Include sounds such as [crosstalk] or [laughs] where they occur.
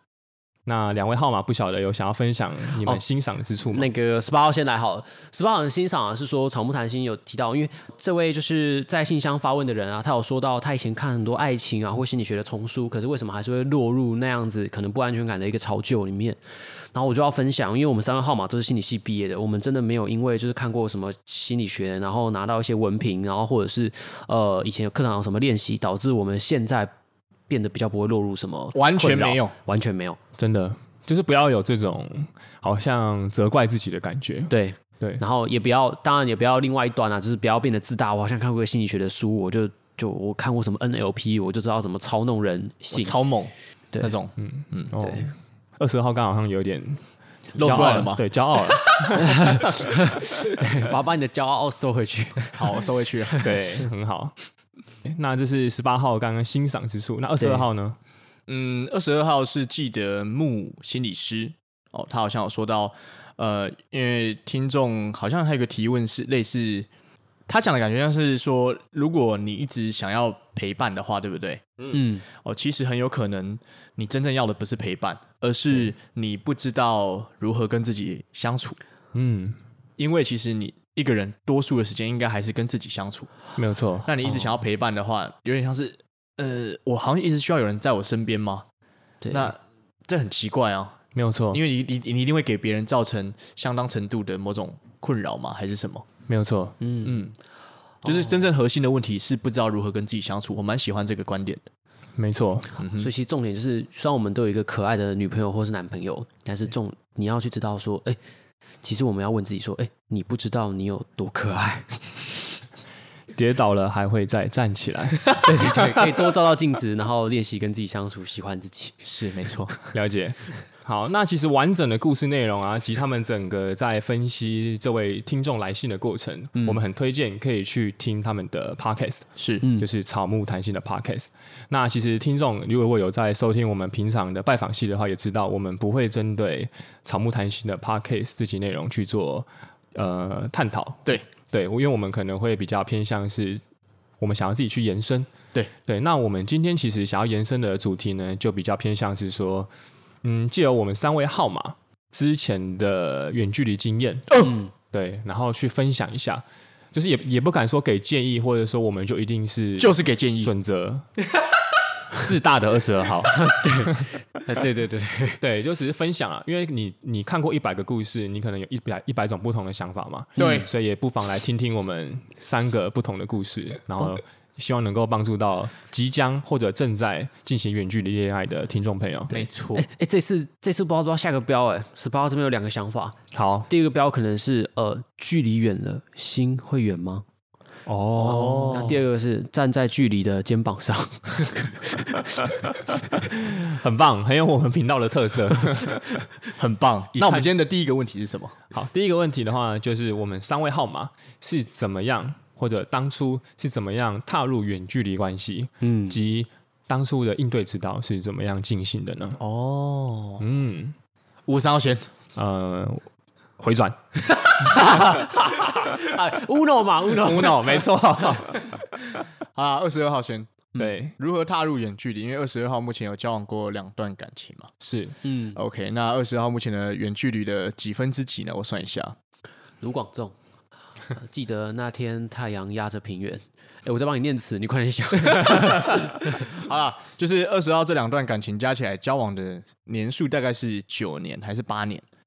那两位号码不晓得有想要分享你们欣赏之处吗？那个十八号先来好了，十八号很欣赏啊，是说草木谈心有提到，因为这位就是在信箱发问的人啊，他有说到他以前看很多爱情啊或心理学的丛书，可是为什么还是会落入那样子可能不安全感的一个潮臼里面？然后我就要分享，因为我们三位号码都是心理系毕业的，我们真的没有因为就是看过什么心理学，然后拿到一些文凭，然后或者是呃以前有课堂有什么练习，导致我们现在变得比较不会落入什么完全困扰没有，完全没有，真的就是不要有这种好像责怪自己的感觉。对，对，然后也不要，当然也不要另外一端啊，就是不要变得自大。我好像看过个心理学的书，我就就我看过什么 NLP，我就知道怎么操弄人我性。 [laughs] 超猛对那种，哦，二十号刚好像有点露出骄傲来了吗？对，骄傲了。对，把把你的骄傲收回去。 [laughs] 好，我收回 [laughs] 去了。对，很好。那这是十八号刚刚欣赏之处，那二十二号呢？嗯，二十二号是记得木心理师哦，他好像有说到，呃，因为听众好像还有个提问是类似，他讲的感觉像是说，如果你一直想要陪伴的话，对不对？嗯，哦，其实很有可能你真正要的不是陪伴，而是你不知道如何跟自己相处，嗯，因为其实你一个人多数的时间应该还是跟自己相处。没有错。 [laughs] 那你一直想要陪伴的话，有点像是，呃，我好像一直需要有人在我身边吗？对，那这很奇怪啊。没有错，因为你你你一定会给别人造成相当程度的某种困扰吗？还是什么？没有错。嗯，就是真正核心的问题是不知道如何跟自己相处。我蛮喜欢这个观点的。没错，嗯所以其实重点就是，虽然我们都有一个可爱的女朋友或是男朋友，但是重你要去知道说，哎、其实我们要问自己说，哎、你不知道你有多可 [laughs] 爱，跌倒了还会再站起来。对对对，可以多照照镜子，然后练习跟自己相处，喜欢自己。是没错，了解。好，那其实完整的故事内容啊，及他们整个在分析这位听众来信的过程，我们很推荐可以去听他们的 podcast，是就是草木谈心的 podcast。那其实听众如果有在收听我们平常的拜访系的话，也知道我们不会针对草木谈心的 podcast 这集内容去做呃探讨，对，对，因为我们可能会比较偏向是，我们想要自己去延伸。对对，那我们今天其实想要延伸的主题呢，就比较偏向是说，嗯，借由我们三位号码之前的远距离经验，嗯，对，然后去分享一下，就是也也不敢说给建议，或者说我们就一定是就是给建议。准则。 [laughs] 自大的二十二 [laughs] 号，哎，对对对对， [laughs] 对，就只是分享啊，因为你你看过一百个故事，你可能有一百一百种不同的想法嘛，嗯对所以也不妨来听听我们三个不同的故事，然 [laughs] 后希望能够帮助到即将或者正在进行远距离恋爱的听众朋友。没错，哎、这次这次不知道不知道下个标哎、十八号这边有两个想法，好第一个标可能是呃，距离远了，心会远吗？哦，那第二个是站在距离的肩膀上，很棒，很有我们频道的特色。很棒。那我们今天的第一个问题是什么？好，第一个问题的话，就是我们三位号码是怎么样，或者当初是怎么样踏入远距离关系，嗯，及当初的应对之道是怎么样进行的呢？哦，嗯，五三号先，呃，回 [laughs] 转。哎乌诺嘛，乌 [laughs] 诺，无脑，哦没错。好啦，二十二号先。 [laughs] 对，如何踏入远距离？因为二十二号目前有交往过两段感情嘛。是嗯， OK，那二十号目前的远距离的几分之几呢？我算一下，卢广仲、呃记得那天太阳压着平原。哎，我在帮你念词，你快 [laughs] 点想。好啦，就是二十号这两段感情加起来交往的年数大概是九年还是八年？